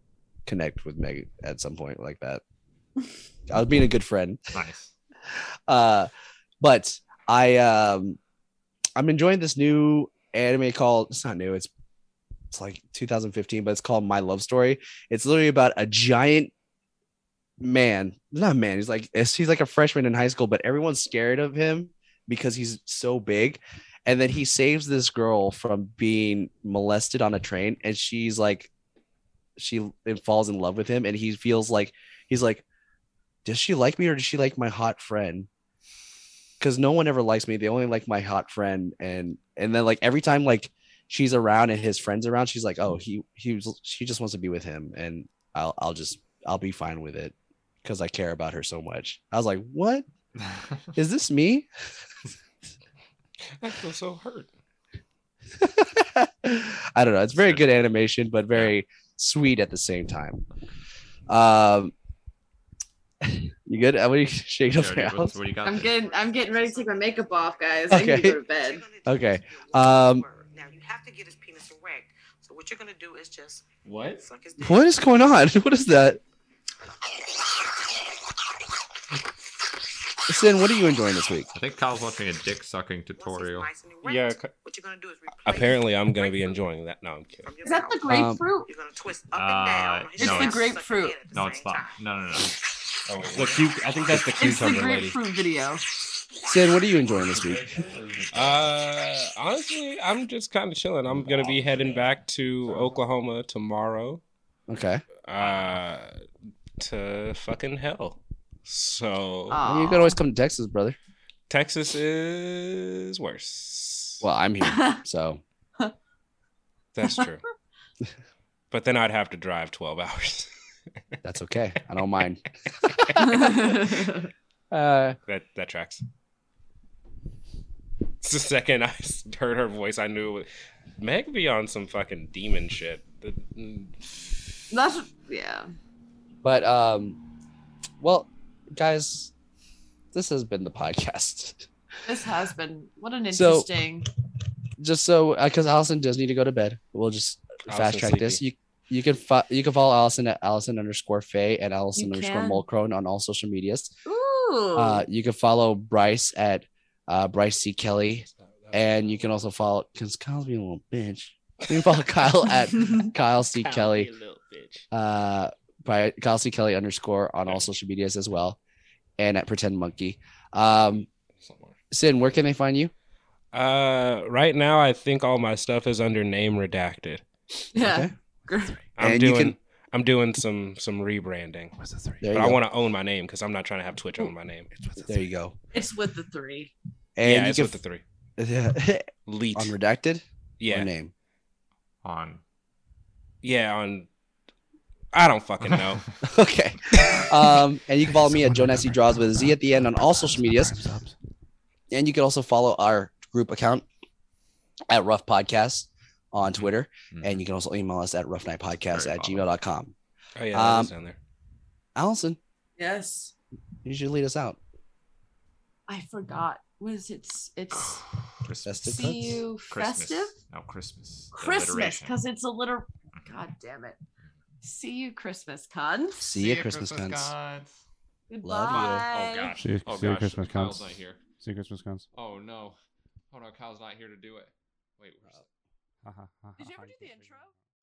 connect with Meg at some point like that. I was being a good friend Nice. uh but i um i'm enjoying this new anime called it's not new it's it's like 2015 but it's called my love story it's literally about a giant man not a man he's like it's- he's like a freshman in high school but everyone's scared of him because he's so big and then he saves this girl from being molested on a train and she's like she falls in love with him and he feels like he's like does she like me or does she like my hot friend? Because no one ever likes me. They only like my hot friend. And and then like every time like she's around and his friends around, she's like, oh, he he was, she just wants to be with him, and I'll I'll just I'll be fine with it because I care about her so much. I was like, what is this me? I feel so hurt. I don't know. It's very good animation, but very sweet at the same time. Um, you good? What are you shaking up your Jared, house? what's- what do you got? I'm there? getting I'm getting ready to take my makeup off, guys. I need Okay. to go to bed. Okay, um, now you have to get his penis erect. So what you're gonna do is just What? suck his dick. What is going on? What is that? Sin, what are you enjoying this week? I think Kyle's watching a dick sucking Once he's tutorial. nice and erect, Yeah, c- What you're gonna do is replace Apparently, I'm gonna be grapefruit enjoying that. No, I'm kidding. from your Is that Um, mouth. the grapefruit? You're gonna twist up and down. Uh, on his It's mouth the and suck it grapefruit. in at the No, it's same not. time. No, no, no. Oh, wait, The cu- I think that's the It's the cucumber lady. grapefruit video. Sin, what are you enjoying this week? Uh, honestly, I'm just kind of chilling. I'm gonna be heading back to Oklahoma tomorrow. Okay. Uh, to fucking hell. So I mean, you could always come to Texas, brother. Texas is worse. Well, I'm here, Aw. so that's true. but then I'd have to drive 12 hours. that's okay. I don't mind. I Uh, That that tracks. It's the second I s- heard her voice, I knew it was- Meg be on some fucking demon shit. The- mm. That's yeah. but um, well, guys, this has been the podcast. This has been what an So- interesting. Just so, because Allison does need to go to bed, we'll just fast Allison's track this. sleepy. You you can fo- you can follow Allison at Allison underscore Faye and Allison You underscore can. Mulcrone on all social medias. Ooh. Uh, you can follow Bryce at uh, Bryce C Kelly, and you can also follow because Kyle's being a little bitch. You can follow Kyle at Kyle C Kelly, uh, by Kyle C Kelly underscore on all social medias as well, and at Pretend Monkey. Um, Sin, where can they find you? Uh, right now I think all my stuff is under name redacted. yeah. And I'm you doing can- I'm doing some some rebranding. What's the three? There But you I go. want to own my name because I'm not trying to have Twitch own my name. there you go. It's with the three. And yeah, you it's can with the three. f- Leet. on redacted or yeah, name. On. yeah. On. I don't fucking know. Okay. Um, and you can follow me at Jonas Draws with a Z at the end on all social medias. and you can also follow our group account at Rough Podcast on Twitter. And you can also email us at roughnightpodcast at gmail.com. Oh yeah, that Um, was down there. Allison, Yes. you should lead us out. I forgot. What is it? It's, it's Christmas. Festive see you Christmas. festive? No, Christmas. Christmas, Alliteration. because it's a little. God damn it. See you, Christmas cons. See, you, Christmas, Christmas Goodbye. Oh gosh. See you- oh see you gosh. Christmas, Kyle's cunts. not here. See you Christmas cons. Oh no. Oh no, Kyle's not here to do it. Wait, where's Did you ever do the intro?